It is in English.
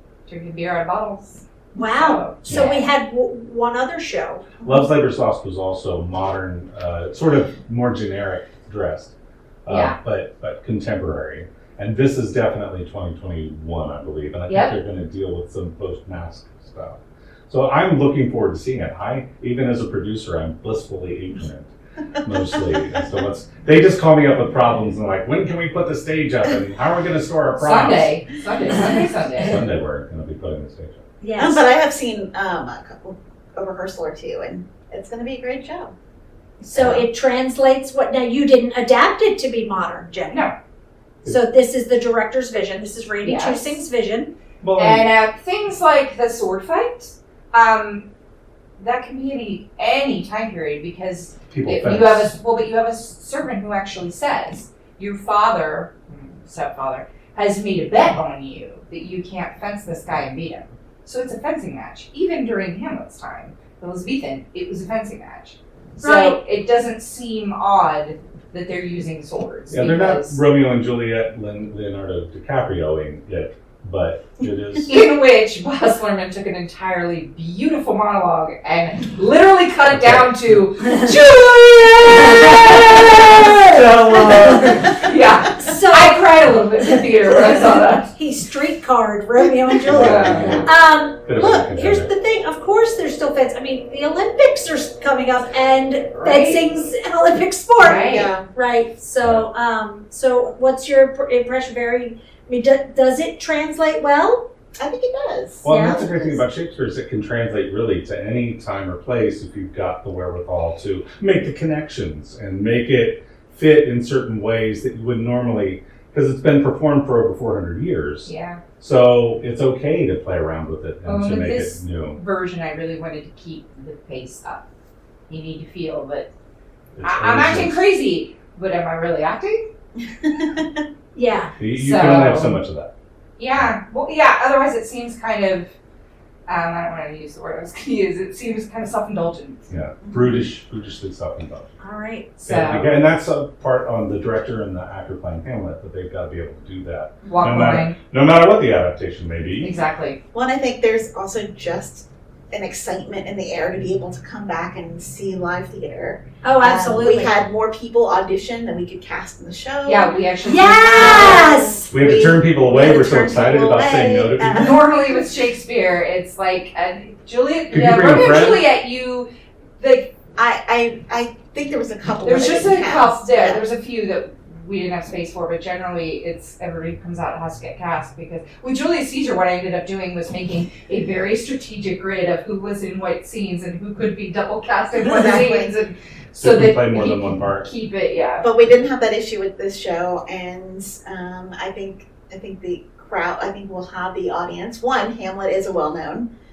drinking beer out of bottles. Wow. So yeah. we had w- one other show. Love's Labor Lost was also modern, uh, sort of more generic dressed, uh, Yeah. but but contemporary. And this is definitely 2021, I believe. And I Yep. think they're going to deal with some post-mask stuff. So I'm looking forward to seeing it. I, even as a producer, I'm blissfully ignorant mostly as to what's. They just call me up with problems and like, when can we put the stage up and how are we going to store our props? Sunday, Sunday, Sunday, Sunday. Sunday we're going to be putting the stage up. Yes. but I have seen um, a couple a rehearsal or two, and it's going to be a great show. So it translates what now you didn't adapt it to be modern, Jen. No. So this is the director's vision. This is Randy Yes. Chusing's vision. Well, And uh, things like the sword fight, um, that can be any any time period because people If fence. you have a well, but you have a servant who actually says your father, mm, stepfather, has made a bet on you that you can't fence this guy and beat him. So it's a fencing match. Even during Hamlet's time, the Elizabethan, it was a fencing match. So Right. it doesn't seem odd that they're using swords. Yeah, they're not because Romeo and Juliet, Leon- Leonardo DiCaprioing it, but it is. In which Baz Luhrmann took an entirely beautiful monologue and literally cut it down to Juliet. yeah. So I cried a little bit in the theater when I saw that. he streetcarred Romeo and Juliet. Yeah. Um, Bit of a look, here's contender. the thing. Of course, there's still fans. I mean, the Olympics are coming up, and Right. fencing's an Olympic sport, Right. Yeah. Right, So, um, so what's your pr- impression? Very. I mean, do, does it translate well? I think it does. Well, and Yeah. that's the great thing about Shakespeare is it can translate really to any time or place if you've got the wherewithal to make the connections and make it fit in certain ways that you would normally, because it's been performed for over 400 years. Yeah. So it's okay to play around with it and Well, to with make this- it new. Version, I really wanted to keep the face up. You need to feel that It's I- I'm acting ancient. crazy, but am I really acting? Yeah. You, you can only have so So- much of that. Yeah. Well, yeah. Otherwise, it seems kind of. Um, I don't want to use the word I was going to use. It seems kind of self-indulgent. Yeah, brutish, brutishly self-indulged. All right. So, Yeah, again, and that's a part on the director and the actor playing Hamlet that they've got to be able to do that, walk No the matter- line. no matter what the adaptation may be. Exactly. Well, and I think there's also just an excitement in the air to be able to come back and see live theater. Oh, Um, absolutely. we had more people audition than we could cast in the show. Yeah, we actually. yes. We have to We- turn people we away. have We're to so turn excited people about saying no to away. people. Uh, normally with Shakespeare, it's like uh, Juliet. Could you yeah, bring a Romeo and friend? Juliet. You like I, I, I think there was a couple. there's Oh, that just a didn't couple. cast. There, there's a few that we didn't have space for, but generally it's everybody comes out and has to get cast because with Julius Caesar, what I ended up doing was making a very strategic grid of who was in what scenes and who could be double cast in what Exactly. scenes, and So so if you that play more he than one could part. Keep it, yeah. But we didn't have that issue with this show, and um, I think I think the crowd. I think we'll have the audience. One, Hamlet is a well-known,